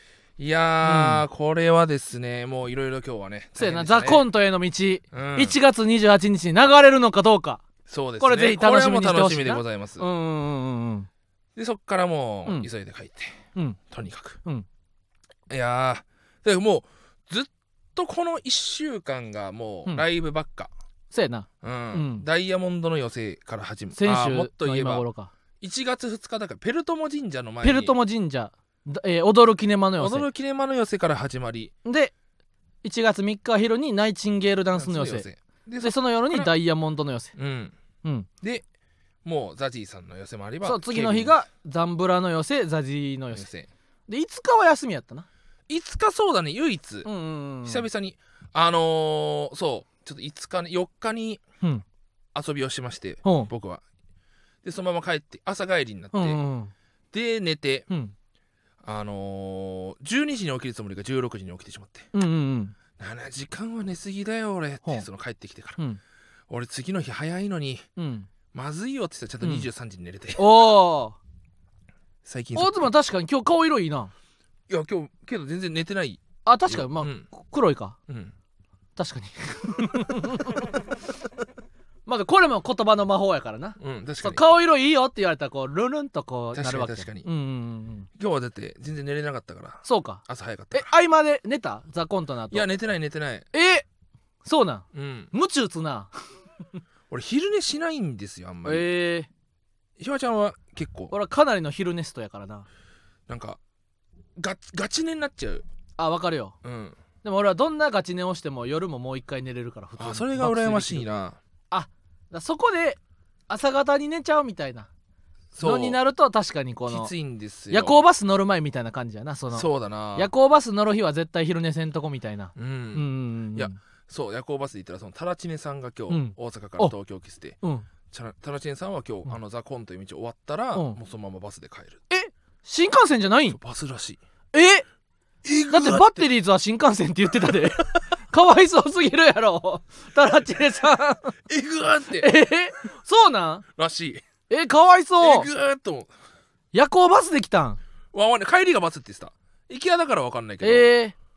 いやー、これはですねもういろいろ今日はねそうやな、大ザ・変でしたコねントへの道、1うん月28日に流れるのかどうかそうですねこれぜひ楽しみにしてほしいなこれはもう楽しみでございます、うんうんうんうんでそっからもうんう急いで帰って、うんとにかく、うんいやーでもうずっとこの1週間がもうんうライブばっか、そうやなうんうんダイヤモンドの予選から始め先あ週ーもっとの言え今ば頃か1月2日だからペルトモ神社の前にペルトモ神社、だえー踊るキネマの寄踊るキレマの寄せから始まりせで1月3日昼にナイチンゲールダンスの寄せででそその夜にダイヤモンドの寄せうんうんでもうザジーさんの寄せもあればそう次の日がザンブラの寄せザジーの寄ケビンの寄せせで5日は休みやったないつかそうだね唯一、うんうんうん久々にあのーそうちょっと5日ね4日にうん遊びをしましてほう僕はでそのまま帰って朝帰りになって、うんうんで寝てうんあのー、12時に起きるつもりが16時に起きてしまってうんうんうん7時間は寝すぎだよ俺っほてうその帰ってきてからうん俺次の日早いのにうんまずいよって言ったらちゃんと23時に寝れて、おー最近そう大妻確かに今日顔色いいないや今日けど全然寝てないあ確かにまあ、うん黒いかうん確かにまだこれも言葉の魔法やからなうん確そかうに顔色いいよって言われたらこうルルンとこう確かなにるわけや確かにうんうんうんうん今日はだって全然寝れなかったからそうか朝早かったえから合間で寝たザコントの後いや寝てない寝てないえそうなんうん無知打つな俺昼寝しないんですよあんまり、ええひまちゃんは結構俺はかなりの昼ネストやからななんかガガチ寝になっちゃうあわかるようんでも俺はどんなガチ寝をしても夜ももう一回寝れるから普通にあそれが羨ましいななそこで朝方に寝ちゃうみたいなそのうになると確かにこのきついんですよ夜行バス乗る前みたいな感じやなそのそうだな夜行バス乗る日は絶対昼寝せんとこみたいなうん、うんうんうんいやそう夜行バスで行ったらそのタラチネさんが今日、うん大阪から東京来ててうんチャラタラチネさんは今日、うんあのザ・コンという道終わったら、うんもうそのままバスで帰る、新幹線じゃないんそうバスらしいええだってバッテリーズは新幹線って言ってたで かわいそうすぎるや ろタラチネさんえぐーってえそうなんらしいええかわいぐそうーっと思夜行バスで来たんうわわね帰りがバスって言ってた行き屋だから分かんないけえー、ど、